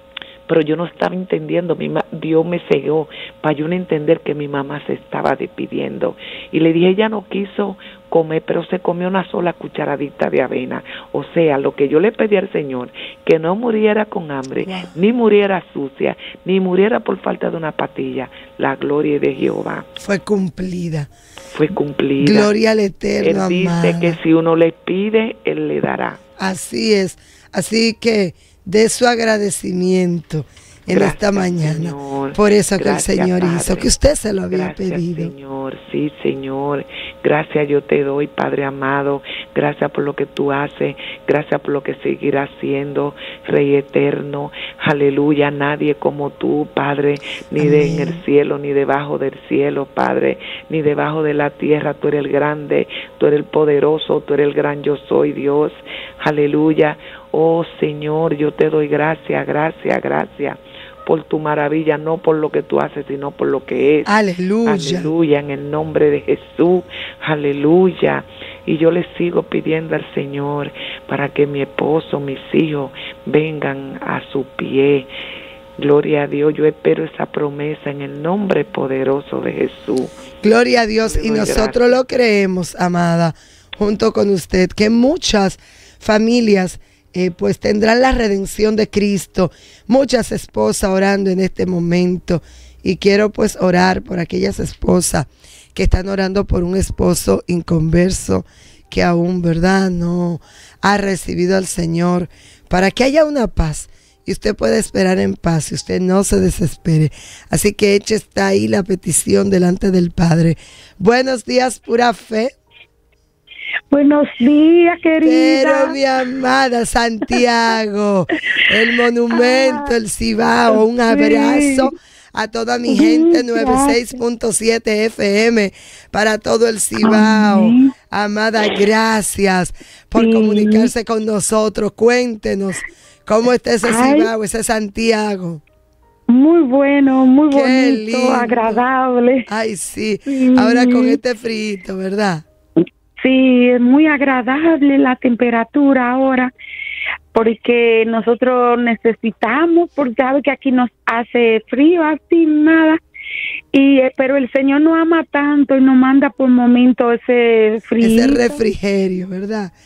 pero yo no estaba entendiendo, mi Dios me cegó para yo no entender que mi mamá se estaba despidiendo. Y le dije, ella no quiso comer, pero se comió una sola cucharadita de avena. O sea, lo que yo le pedí al Señor, que no muriera con hambre, ni muriera sucia, ni muriera por falta de una patilla, la gloria de Jehová. Fue cumplida. Fue cumplida. Gloria al Eterno. Él dice que si uno le pide, Él le dará. Así es. Así que de su agradecimiento en esta mañana. por eso que el Señor hizo, que usted se lo había pedido. Señor, sí, Señor. Gracias yo te doy, Padre amado. Gracias por lo que tú haces. Gracias por lo que seguirás haciendo, Rey eterno. Aleluya. Nadie como tú, Padre, ni de en el cielo, ni debajo del cielo, Padre, ni debajo de la tierra. Tú eres el grande, tú eres el poderoso, tú eres el gran yo soy, Dios. Aleluya. Oh Señor, yo te doy gracias, gracias, gracias por tu maravilla, no por lo que tú haces, sino por lo que es. Aleluya. Aleluya, en el nombre de Jesús. Aleluya. Y yo le sigo pidiendo al Señor para que mi esposo, mis hijos vengan a su pie. Gloria a Dios, yo espero esa promesa en el nombre poderoso de Jesús. Gloria a Dios y nosotros lo creemos, amada, junto con usted, que muchas familias eh, pues tendrán la redención de Cristo. Muchas esposas orando en este momento. Y quiero pues orar por aquellas esposas que están orando por un esposo inconverso que aún, ¿verdad? No ha recibido al Señor. Para que haya una paz y usted puede esperar en paz y usted no se desespere. Así que eche está ahí la petición delante del Padre. Buenos días, pura fe. Buenos días, querida. Pero mi amada Santiago, el monumento, el Cibao, un abrazo a toda mi gente 96.7 FM para todo el Cibao. Amada, gracias por comunicarse con nosotros. Cuéntenos cómo está ese Cibao, ese Santiago. Muy bueno, muy bonito, agradable. Ay, sí. Ahora con este frito, ¿verdad? Sí, es muy agradable la temperatura ahora porque nosotros necesitamos, porque sabe que aquí nos hace frío, así nada. Y, eh, pero el Señor no ama tanto y nos manda por momentos ese frío. Ese refrigerio, ¿verdad?